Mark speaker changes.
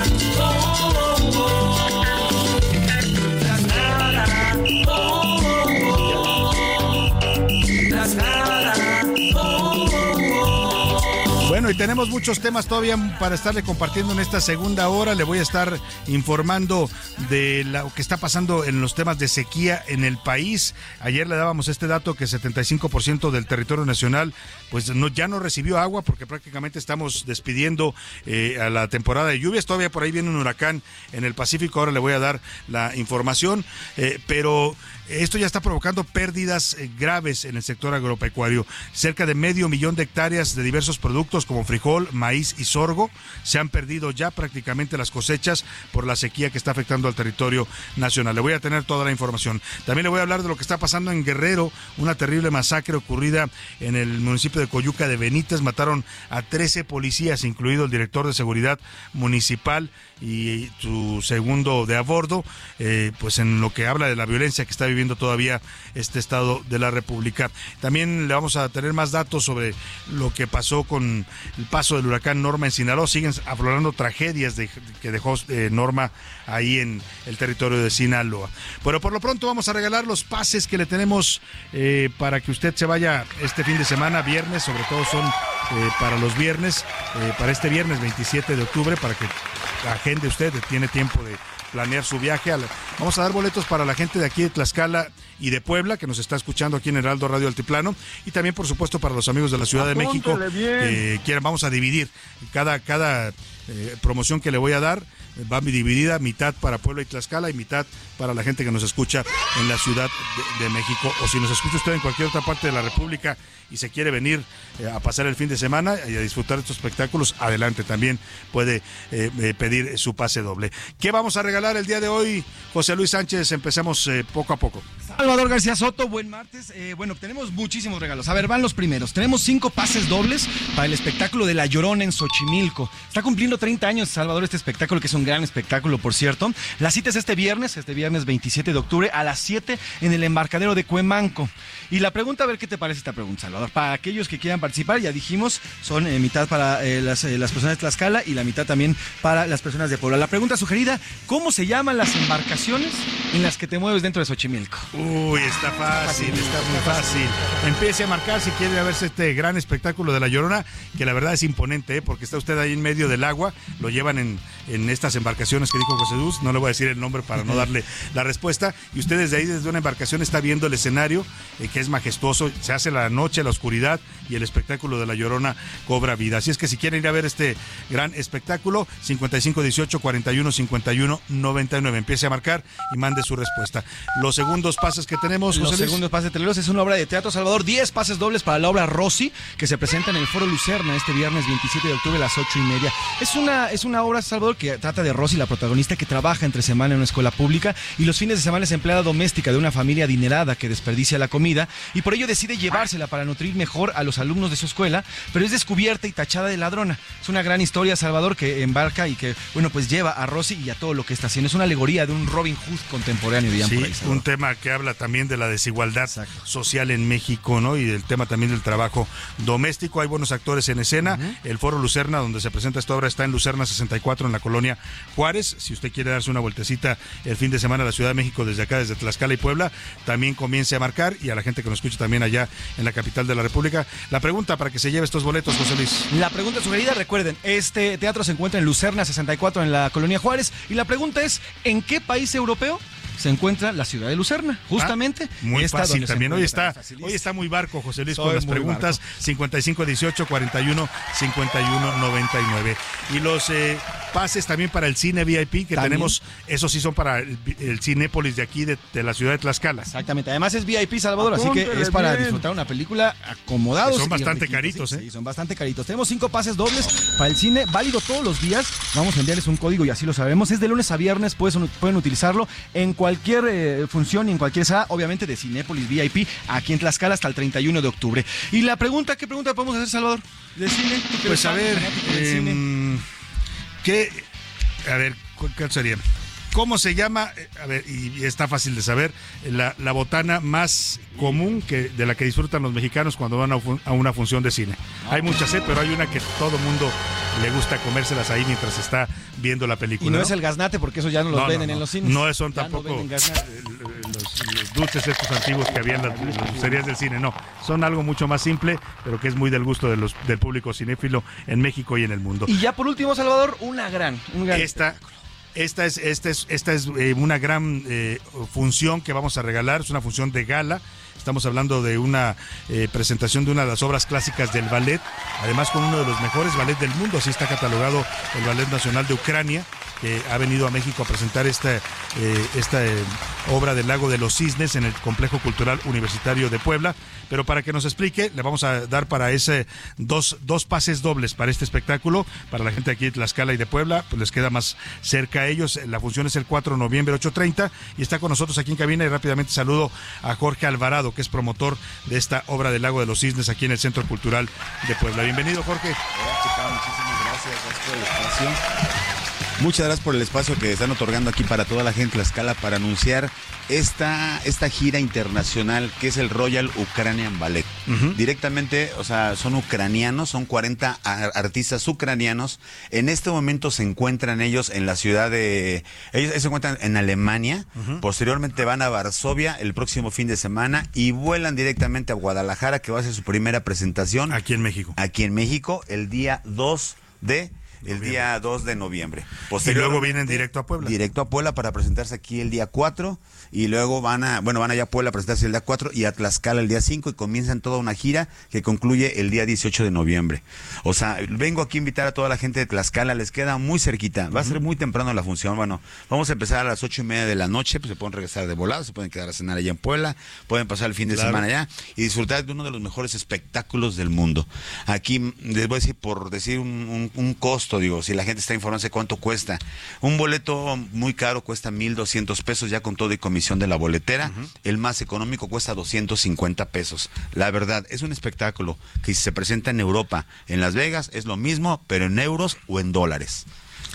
Speaker 1: Y tenemos muchos temas todavía para estarle compartiendo en esta segunda hora. Le voy a estar informando de lo que está pasando en los temas de sequía en el país. Ayer le dábamos este dato que 75% del territorio nacional pues no, ya no recibió agua porque prácticamente estamos despidiendo eh, a la temporada de lluvias. Todavía por ahí viene un huracán en el Pacífico. Ahora le voy a dar la información, eh, pero esto ya está provocando pérdidas eh, graves en el sector agropecuario. Cerca de medio millón de hectáreas de diversos productos como frijol, maíz y sorgo se han perdido ya prácticamente las cosechas por la sequía que está afectando al territorio nacional. Le voy a tener toda la información. También le voy a hablar de lo que está pasando en Guerrero, una terrible masacre ocurrida en el municipio de Coyuca de Benítez. Mataron a 13 policías, incluido el director de seguridad municipal y su segundo de a bordo, eh, pues en lo que habla de la violencia que está viviendo todavía este estado de la República. También le vamos a tener más datos sobre lo que pasó con el paso del huracán Norma en Sinaloa. Siguen aflorando tragedias de, que dejó eh, Norma ahí en el territorio de Sinaloa. Pero por lo pronto vamos a regalar los pases que le tenemos eh, para que usted se vaya este fin de semana, viernes, sobre todo son para los viernes, para este viernes 27 de octubre, para que agende usted, tiene tiempo de planear su viaje. Vamos a dar boletos para la gente de aquí de Tlaxcala y de Puebla, que nos está escuchando aquí en Heraldo Radio Altiplano, y también, por supuesto, para los amigos de la Ciudad de México. que quieran, vamos a dividir cada, cada eh, promoción que le voy a dar va dividida, mitad para Puebla y Tlaxcala y mitad para la gente que nos escucha en la Ciudad de, México. O si nos escucha usted en cualquier otra parte de la República y se quiere venir eh, a pasar el fin de semana y a disfrutar de estos espectáculos, adelante, también puede eh, eh, pedir su pase doble. ¿Qué vamos a regalar el día de hoy, José Luis Sánchez? Empecemos poco a poco.
Speaker 2: Salvador García Soto, buen martes. bueno, tenemos muchísimos regalos. A ver, van los primeros. Tenemos cinco pases dobles para el espectáculo de La Llorona en Xochimilco. Está cumpliendo 30 años, Salvador, este espectáculo, que es un gran espectáculo, por cierto. La cita es este viernes, este viernes 27 de octubre, a las 7 en el embarcadero de Cuemanco. Y la pregunta, a ver qué te parece esta pregunta, Salvador. Para aquellos que quieran participar, ya dijimos, son eh, mitad para eh, las, eh, las, personas de Tlaxcala y la mitad también para las personas de Puebla. La pregunta sugerida, ¿cómo se llaman las embarcaciones en las que te mueves dentro de Xochimilco?
Speaker 1: Uy, está fácil, está muy fácil. Empiece a marcar si quiere verse este gran espectáculo de La Llorona, que la verdad es imponente, porque está usted ahí en medio del agua, lo llevan en, en estas embarcaciones que dijo José Luz, no le voy a decir el nombre para no darle la respuesta, y usted desde ahí, desde una embarcación, está viendo el escenario, que es majestuoso, se hace la noche, la oscuridad y el espectáculo de La Llorona cobra vida. Así es que si quieren ir a ver este gran espectáculo, 55 18 41 51 99, empiece a marcar y mande su respuesta. Los segundos pases que tenemos,
Speaker 2: Los segundos pases teleros es una obra de teatro Salvador, 10 pases dobles para la obra Rossi, que se presenta en el Foro Lucerna este viernes 27 de octubre a las 8 y media. Es una, es una obra, Salvador, que trata de Rosy, la protagonista que trabaja entre semana en una escuela pública y los fines de semana es empleada doméstica de una familia adinerada que desperdicia la comida y por ello decide llevársela para nutrir mejor a los alumnos de su escuela, pero es descubierta y tachada de ladrona. Es una gran historia, Salvador, que embarca y que, bueno, pues lleva a Rosy y a todo lo que está haciendo. Es una alegoría de un Robin Hood contemporáneo,
Speaker 1: digamos. Sí, un tema que habla también de la desigualdad social en México, ¿no? Y del tema también del trabajo doméstico. Hay buenos actores en escena. El Foro Lucerna, donde se presenta esta obra, está en Lucerna 64, en la colonia Juárez. Si usted quiere darse una vueltecita el fin de semana a la Ciudad de México desde acá, desde Tlaxcala y Puebla, también comience a marcar y a la gente que nos escucha también allá en la capital de la República. La pregunta para que se lleve estos boletos, José Luis.
Speaker 2: La pregunta sugerida, recuerden, este teatro se encuentra en Lucerna 64 en la colonia Juárez y la pregunta es, ¿en qué país europeo se encuentra la ciudad de Lucerna, justamente.
Speaker 1: Ah, muy
Speaker 2: esta
Speaker 1: fácil también. Hoy está, hoy está muy barco, José Luis,
Speaker 2: Soy
Speaker 1: con las
Speaker 2: muy
Speaker 1: preguntas 55 18 41 51 99. Y los eh, pases también para el cine VIP que
Speaker 2: También.
Speaker 1: tenemos, esos sí son para el, el Cinépolis de aquí, de, de la ciudad de Tlaxcala.
Speaker 2: Exactamente. Además es VIP Salvador, así que es para
Speaker 1: bien.
Speaker 2: disfrutar una película acomodados.
Speaker 1: Son bastante caritos,
Speaker 2: sí,
Speaker 1: ¿eh?
Speaker 2: Sí, son bastante caritos. Tenemos cinco pases dobles para el cine, válido todos los días. Vamos a enviarles un código y así lo sabemos. Es de lunes a viernes, pueden, pueden utilizarlo en cualquier eh, función y en cualquier sala, obviamente de Cinépolis VIP, aquí en Tlaxcala hasta el 31 de octubre. Y la pregunta, ¿qué pregunta podemos hacer, Salvador? ¿De cine? ¿Tú que
Speaker 1: Pues a ver,
Speaker 2: cine?
Speaker 1: em, ¿qué? A ver, ¿cuál cuál sería? ¿Cómo se llama? Eh, A ver, y está fácil de saber, la, la botana más común que, de la que disfrutan los mexicanos cuando van a, fun- a una función de cine. Hay muchas, ¿eh? pero hay una que todo mundo le gusta comérselas ahí mientras está viendo la película.
Speaker 2: Y no, es el gaznate porque eso ya no los
Speaker 1: No,
Speaker 2: venden
Speaker 1: no.
Speaker 2: en los cines.
Speaker 1: No son
Speaker 2: Ya
Speaker 1: tampoco los, los dulces estos antiguos que había en las, las dulcerías del cine, no. Son algo mucho más simple, pero que es muy del gusto de los, del público cinéfilo en México y en el mundo.
Speaker 2: Y ya por último, Salvador, una gran, un gran
Speaker 1: Esta, esta es, esta es, esta es eh, una gran eh, función que vamos a regalar, es una función de gala. Estamos hablando de una eh, presentación de una de las obras clásicas del ballet, además con uno de los mejores ballets del mundo, así está catalogado el Ballet Nacional de Ucrania, que ha venido a México a presentar esta, eh, esta eh, obra del Lago de los Cisnes en el Complejo Cultural Universitario de Puebla. Pero para que nos explique, le vamos a dar para ese dos, dos pases dobles para este espectáculo, para la gente aquí de Tlaxcala y de Puebla, pues les queda más cerca a ellos. La función es el 4 de noviembre, 8.30, y está con nosotros aquí en cabina y rápidamente saludo a Jorge Alvarado, que es promotor de esta obra del Lago de los Cisnes aquí en el Centro Cultural de Puebla. Bienvenido, Jorge.
Speaker 3: Muchísimas gracias, gracias. Muchas gracias por el espacio que están otorgando aquí para toda la gente de la escala para anunciar esta, esta gira internacional que es el Royal Ukrainian Ballet. Directamente, o sea, son ucranianos, son 40 ar- artistas ucranianos. En este momento se encuentran ellos en la ciudad de... Ellos se encuentran en Alemania. Posteriormente van a Varsovia el próximo fin de semana y vuelan directamente a Guadalajara, que va a ser su primera presentación.
Speaker 1: Aquí en México.
Speaker 3: Aquí en México, el día 2 de... El día 2 de noviembre.
Speaker 1: Y luego vienen directo a Puebla.
Speaker 3: Directo a Puebla para presentarse aquí el día 4 y luego van a, bueno, van allá a Puebla a presentarse el día 4 y a Tlaxcala el día 5 y comienzan toda una gira que concluye el día 18 de noviembre. O sea, vengo aquí a invitar a toda la gente de Tlaxcala, les queda muy cerquita, va a ser muy temprano la función, bueno, vamos a empezar a las ocho y media de la noche, pues se pueden regresar de volada, se pueden quedar a cenar allá en Puebla, pueden pasar el fin de
Speaker 1: Claro.
Speaker 3: semana allá y disfrutar de uno de los mejores espectáculos del mundo. Aquí mm, les voy a decir, por decir un, un- un costo, digo, si la gente está informándose cuánto cuesta. Un boleto muy caro cuesta 1.200 pesos ya con todo y comisión de la boletera. El más económico cuesta 250 pesos. La verdad, es un espectáculo que si se presenta en Europa, en Las Vegas, es lo mismo, pero en euros o en dólares.